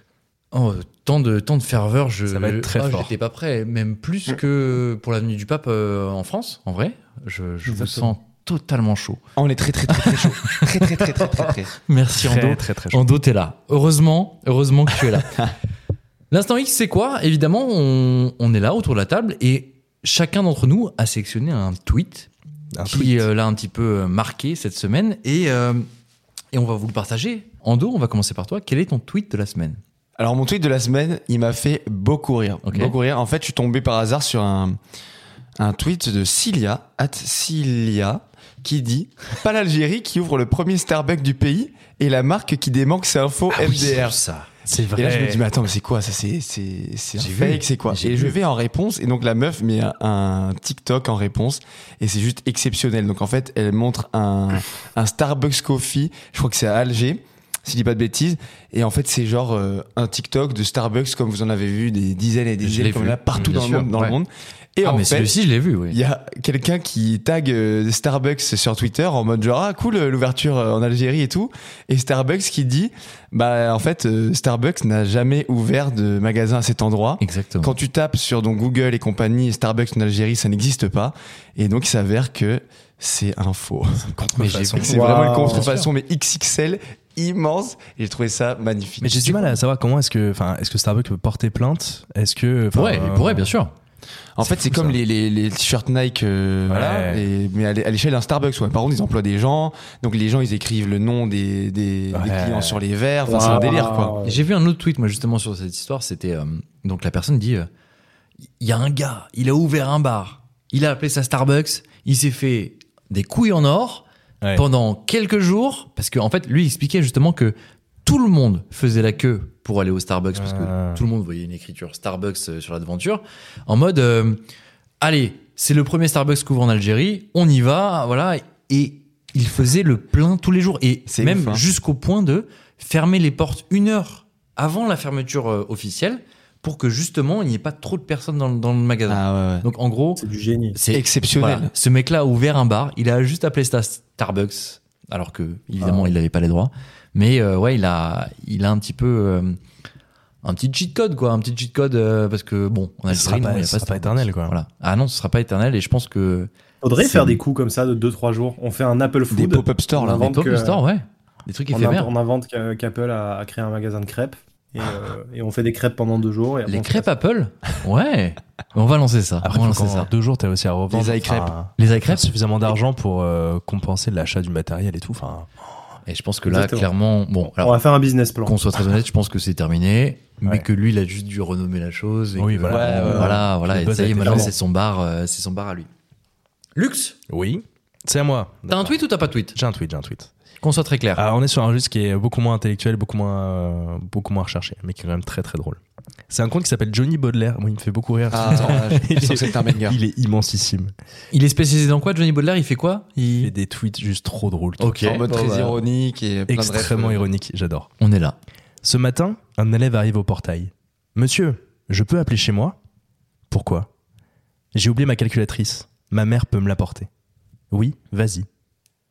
Oh, tant de tant de ferveur, je Ça va être très Ah, fort. j'étais pas prêt, même plus que pour l'avenue du pape euh, en France, en vrai. Je, je vous Exactement. sens totalement chaud. On est très très très très chaud. très très très très très très. Merci Ando. Très, très, très chaud. Ando, t'es là. Heureusement, heureusement que tu es là. L'instant X, c'est quoi Évidemment, on, on est là autour de la table et chacun d'entre nous a sélectionné un tweet Un qui tweet. euh, l'a un petit peu euh, marqué cette semaine et, euh, et on va vous le partager. Ando, on va commencer par toi. Quel est ton tweet de la semaine Alors mon tweet de la semaine, il m'a fait beaucoup rire. Ok. Beaucoup rire. En fait, je suis tombé par hasard sur un, un tweet de Cilia, at Cilia, qui dit « Pas l'Algérie qui ouvre le premier Starbucks du pays et la marque qui démanque ses infos Ah MDR ça. C'est Et vrai. là, je me dis, mais attends, mais c'est quoi ça C'est c'est- c'est un J'ai vu. fake, c'est quoi J'ai Et je vu. vais en réponse, et donc la meuf met un, un TikTok en réponse, et c'est juste exceptionnel. Donc en fait, elle montre un, un Starbucks Coffee, je crois que c'est à Alger, si je dis pas de bêtises, et en fait, c'est genre euh, un TikTok de Starbucks, comme vous en avez vu des dizaines et Je des l'ai dizaines, comme vu. là, partout Bien dans, sûr, le, monde, dans ouais. le monde. Et ah, en mais fait, celui-ci, je l'ai vu, oui. il y a quelqu'un qui tag euh, Starbucks sur Twitter en mode genre ah cool euh, l'ouverture euh, en Algérie et tout et Starbucks qui dit bah en fait euh, Starbucks n'a jamais ouvert de magasin à cet endroit. Exactement. Quand tu tapes sur donc Google et compagnie Starbucks en Algérie ça n'existe pas et donc il s'avère que c'est un faux. Mais j'ai vu. C'est vraiment une Waouh. contrefaçon mais XXL immense et j'ai trouvé ça magnifique. Mais j'ai du mal à savoir comment est-ce que, enfin, est-ce que Starbucks peut porter plainte Est-ce que, enfin, Ouais, il Euh, pourrait, bien sûr. En C'est fait, c'est fou, comme ça. les, les, les t-shirts Nike, euh, Ouais. voilà, et- mais à l'é- à l'échelle d'un Starbucks. Ouais. Par contre, ils emploient des gens, donc les gens, ils écrivent le nom des, des, des Ouais. clients sur les verres. Enfin, c'est un délire, quoi. Euh, J'ai vu un autre tweet, moi, justement, sur cette histoire. C'était. euh, donc, la personne dit euh, Il y a un gars, il a ouvert un bar, il a appelé ça Starbucks, il s'est fait des couilles en or Ouais. pendant quelques jours. Parce qu'en en fait, lui, il expliquait justement que tout le monde faisait la queue pour aller au Starbucks, parce Ah. que tout le monde voyait une écriture Starbucks euh, sur l'aventure, en mode euh, Allez, c'est le premier Starbucks qu'ouvre en Algérie, on y va, voilà. Et. Il faisait le plein tous les jours et C'est même ouf, hein. jusqu'au point de fermer les portes une heure avant la fermeture euh, officielle pour que justement il n'y ait pas trop de personnes dans, le- dans le magasin. Ah, ouais, ouais. Donc en gros, C'est du génie. c'est Exceptionnel. voilà, ce mec-là a ouvert un bar, il a juste appelé ça Starbucks, alors que Ah. évidemment il n'avait pas les droits. Mais euh, ouais, il a, il a un petit peu euh, un petit cheat code quoi, un petit cheat code euh, parce que bon, on a Ce sera pas- ce sera pas éternel, quoi. Voilà. Ah non, ce sera pas éternel et je pense que Faudrait C'est- faire des coups comme ça de 2-3 jours. On fait un Apple Des Food. pop-up stores, là. Avant les pop-up que- euh, stores, ouais, des trucs on, invente- éphémères. on invente qu'a- qu'Apple a, a créé un magasin de crêpes. Et, euh, et on fait des crêpes pendant deux jours. Et après, Les on fait crêpes Apple, ouais. On va lancer ça. Après, on va faut lancer qu'en ça. deux jours, t'as aussi à revendre. Les iCrêpes. enfin, Les faire crêpes. suffisamment d'argent pour euh, compenser l'achat du matériel et tout. Enfin, Et je pense que là, Exactement. clairement, bon, alors on va faire un business plan. qu'on soit très honnête, je pense que c'est terminé, mais Ouais. que lui, il a juste dû renommer la chose. Et Oui, que, voilà. euh, Ouais, ouais, voilà, voilà, Le et buzz ça a y est, été maintenant, lancé. c'est son bar, euh, c'est son bar à lui. Lux, oui. C'est à moi. t'as un D'accord. tweet ou t'as pas de tweet J'ai un tweet, j'ai un tweet. Qu'on soit très clair. Ah, on est sur un juste qui est beaucoup moins intellectuel, beaucoup moins, euh, beaucoup moins recherché, mais qui est quand même très très drôle. C'est un conte qui s'appelle Johnny Baudelaire. Moi, il me fait beaucoup rire. Ah, je sens que c'est un banger. il est immensissime. Il est spécialisé dans quoi, Johnny Baudelaire Il fait quoi Il Il- fait des tweets juste trop drôles. Ok. En mode Bon, très bah, ironique et plein de refs. Extrêmement ironique, j'adore. On est là. Ce matin, un élève arrive au portail. Monsieur, je peux appeler chez moi Pourquoi J'ai oublié ma calculatrice. Ma mère peut me l'apporter. Oui, vas-y.